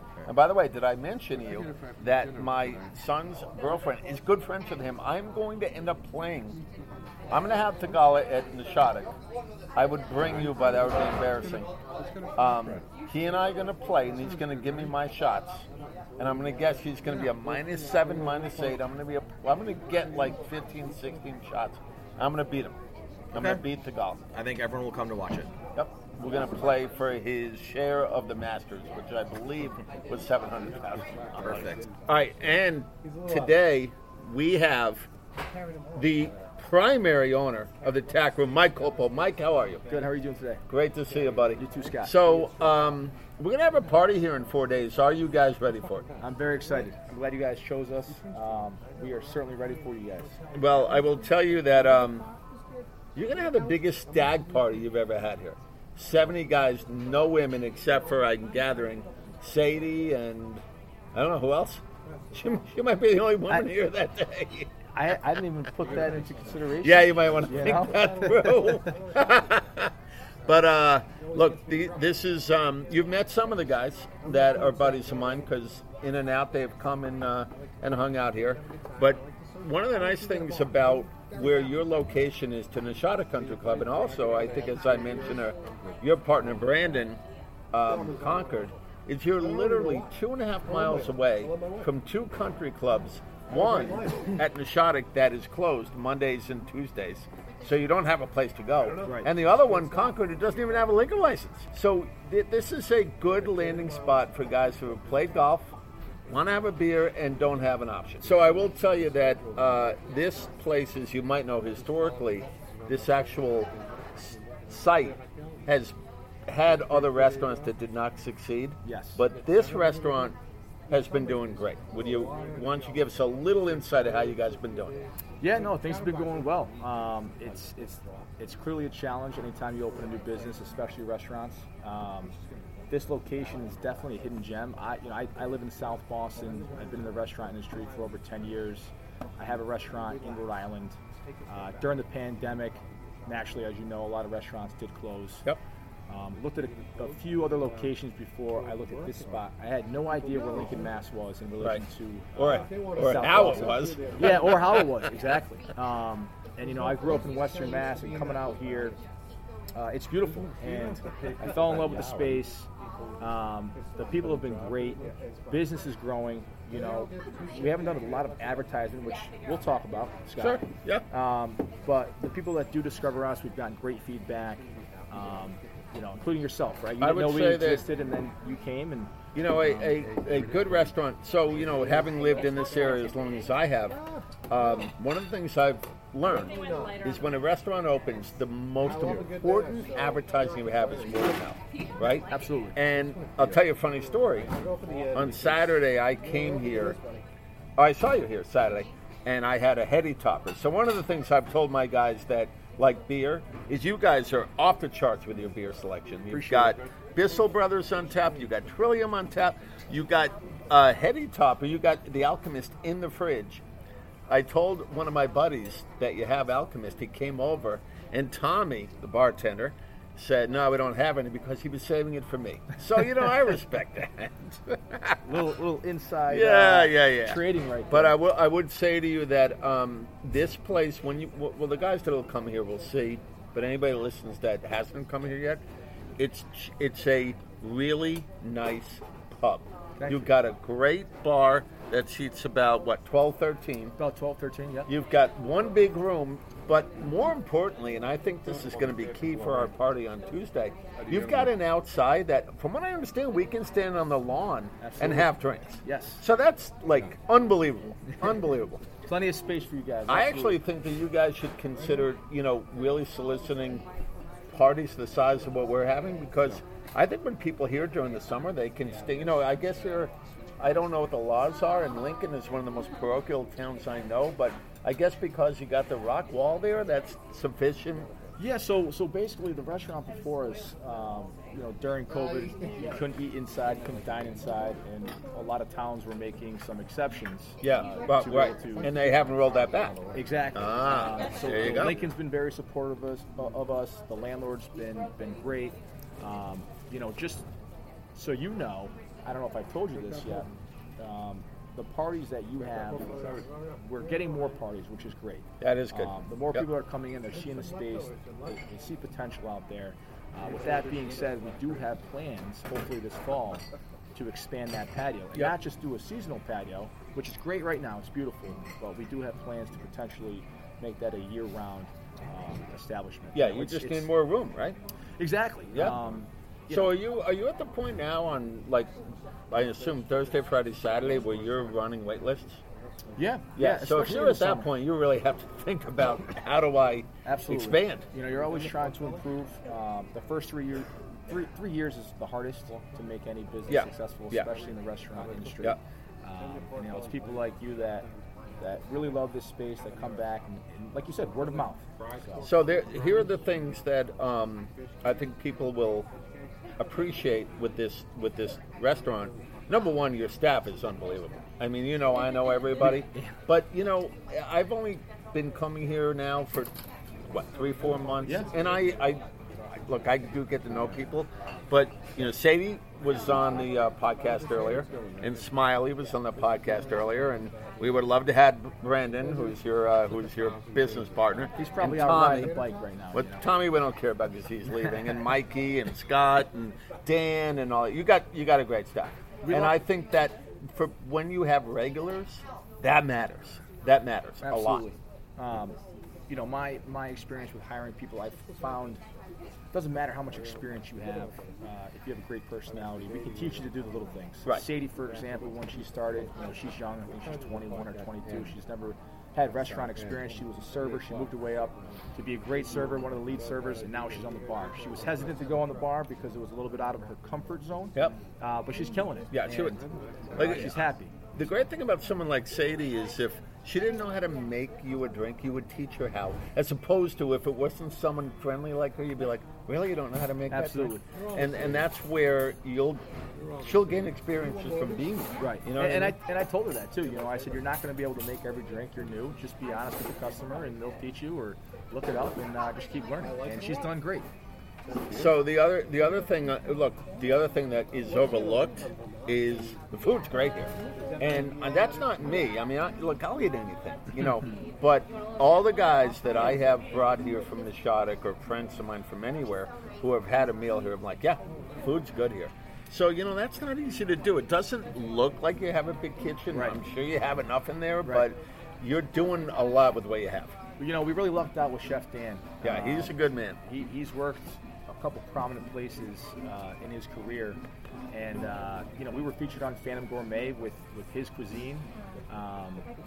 And by the way, did I mention to you that my son's girlfriend is good friends with him? I'm going to end up playing. I'm going to have Tagala at Nishadik. I would bring you, but that would be embarrassing. Um, he and I are going to play, and he's going to give me my shots. And I'm going to guess he's going to be a minus seven, minus eight. I'm going to be a, I'm going to get like 15, 16 shots. I'm going to beat him. I'm going to Okay. beat Tagala. I think everyone will come to watch it. Yep. We're gonna play for his share of the Masters, which I believe was seven hundred thousand. Perfect. All right, and today we have the primary owner of the tack room, Mike Coppo. Mike, how are you? Good. How are you doing today? Great to see you, buddy. You too, Scott. So um, we're gonna have a party here in four days. Are you guys ready for it? I'm very excited. I'm glad you guys chose us. Um, we are certainly ready for you guys. Well, I will tell you that um, you're gonna have the biggest stag party you've ever had here. Seventy guys, no women except for I'm gathering Sadie and I don't know who else. She, she might be the only woman I- here that day. I, I didn't even put that into consideration. yeah, you might want to You think know? that through. but uh, look, the, this is um, you've met some of the guys that are buddies of mine because in and out they've come and uh, and hung out here. But one of the nice things about where your location is to Nishada Country Club, and also I think as I mentioned, uh, your partner Brandon um, Concord, is you're literally two and a half miles away from two country clubs. One at Nishadik that is closed Mondays and Tuesdays, so you don't have a place to go. Right. And the other one, Concord, who doesn't even have a liquor license. So th- this is a good landing spot for guys who have played golf, want to have a beer, and don't have an option. So I will tell you that uh, this place, as you might know historically, this actual s- site has had other restaurants that did not succeed. Yes. But this restaurant has been doing great. Would you? Why don't you give us a little insight of how you guys have been doing? Yeah, no, things have been going well. Um, it's it's it's clearly a challenge anytime you open a new business, especially restaurants. Um, this location is definitely a hidden gem. I you know I, I live in South Boston. I've been in the restaurant industry for over ten years. I have a restaurant in Rhode Island. Uh, during the pandemic, naturally, as you know, a lot of restaurants did close. Um, looked at a, a few other locations before I looked at this spot. I had no idea where Lincoln, Mass was in relation Right. to Or, uh, or South how it Boston was. yeah, or how it was exactly. Um, and you know, I grew up in Western Mass, and coming out here, uh, it's beautiful. And I fell in love with the space. Um, the people have been great. Business is growing. You know, we haven't done a lot of advertising, which we'll talk about, Sure. Scott. Yeah. Um, but the people that do discover us, we've gotten great feedback. Um, you know, including yourself, right? You I didn't would know we say that- existed, and then you came, and You know, a, a, a good restaurant. So, you know, having lived in this area as long as I have, um, one of the things I've learned is when a restaurant opens, the most important advertising you have is word of mouth, right? Absolutely. And I'll tell you a funny story. uh, On Saturday, I came here. Oh, I saw you here Saturday, and I had a heady topper. So one of the things I've told my guys that like beer is you guys are off the charts with your beer selection. You've got Bissell Brothers on tap. You got Trillium on tap. You got uh, heady topper. You got the Alchemist in the fridge. I told one of my buddies that you have Alchemist. He came over And Tommy, the bartender, said, "No, we don't have any because he was saving it for me." So you know, I respect that. little little inside. yeah, uh, yeah, yeah. Trading right. But there. I will. I would say to you that um, this place, when you well, the guys that'll come here will see. But anybody that listens that hasn't come here yet, it's it's a really nice pub. Thank You've you. got a great bar that seats about what 12, 13. about 12, 13, yeah. You've got one big room, but more importantly, and I think this is going to be key for our party on Tuesday, you've got an outside that, from what I understand, we can stand on the lawn and Absolutely. have drinks. Yes. So that's like unbelievable. Unbelievable. Plenty of space for you guys. I absolutely. actually think that you guys should consider, you know, really soliciting parties the size of what we're having because I think when people here during the summer, they can stay. You know, I guess they're, I don't know what the laws are, and Lincoln is one of the most parochial towns I know, but I guess because you got the rock wall there, that's sufficient. Yeah, so so basically, the restaurant before us, um, you know, during COVID, you couldn't eat inside, you couldn't dine inside, and a lot of towns were making some exceptions. uh, but- to be right. able to- And they haven't rolled that back. Exactly. Ah, Uh, so there you so go. Lincoln's been very supportive of us. uh, Of us. The landlord's been been great. Um, you know, just so you know, I don't know if I've told you this yet. Um, the parties that you have, we're getting more parties, which is great. That is good. Um, the more Yep. people are coming in, they're seeing the space, they, they see potential out there. Uh, with that being said, we do have plans, hopefully this fall, to expand that patio. And Yep. not just do a seasonal patio, which is great right now, it's beautiful, but we do have plans to potentially make that a year round um, establishment. Yeah, know, you it's- just it's- need more room, right? Exactly. Yeah. Um, you So know, are you are you at the point now on like I assume Thursday, Friday, Saturday where you're running wait lists? yeah, Yeah. so if especially you're in at the that summer. point, you really have to think about how do I Absolutely. expand? You know, you're always trying to improve. Um, the first three years, three, three years is the hardest to make any business Yeah. successful, Yeah. especially in the restaurant industry. Yeah. Um, you know, it's people like you that that really love this space that come back and, and like you said, word of mouth. So, So there, here are the things that um, I think people will appreciate with this with this restaurant. Number one, your staff is unbelievable. I mean, you know, I know everybody, but you know, I've only been coming here now for what three, four months, Yeah. and I, I look, I do get to know people, but you know, Sadie was on the uh, podcast earlier, and Smiley was on the podcast earlier, and we would love to have Brandon, who's your uh, who's your business partner. He's probably and out riding Tommy. the bike right now. But you know? Tommy, we don't care about because he's leaving, and Mikey and Scott and Dan and all. You got you got a great staff, We and love- I think that for when you have regulars, that matters. That matters Absolutely. Um, you know, my my experience with hiring people, I've found it doesn't matter how much experience you have. Uh, if you have a great personality, we can teach you to do the little things. Right. Sadie, for example, when she started, you know, she's young. I think she's 21 or 22. She's never had restaurant experience. She was a server. She moved her way up to be a great server, one of the lead servers, and now she's on the bar. She was hesitant to go on the bar because it was a little bit out of her comfort zone. Yep. Uh, but she's killing it. Yeah, she And, would- uh, like- she's happy. a lot. The great thing about someone like Sadie is if she didn't know how to make you a drink, you would teach her how. As opposed to if it wasn't someone friendly like her, you'd be like, "Really, you don't know how to make Absolutely. that?" Absolutely. And and that's where you'll she'll gain experiences from being there. Right. You know. what and, and I I mean? and I told her that too. You know, I said you're not going to be able to make every drink. You're new. Just be honest with the customer, and they'll teach you or look it up and uh, just keep learning. And she's done great. So the other the other thing, uh, look, the other thing that is overlooked is the food's great here, and, and that's not me. I mean, I, look, I'll eat anything, you know. but all the guys that I have brought here from Nishotic or friends of mine from anywhere who have had a meal here, I'm like, yeah, food's good here. So you know that's not easy to do. It doesn't look like you have a big kitchen. Right. I'm sure you have enough in there, Right. but you're doing a lot with what you have. You know, we really lucked out with Chef Dan. Yeah, he's a good man. He, he's worked a couple prominent places uh, in his career, and uh, you know we were featured on Phantom Gourmet with with his cuisine. Um,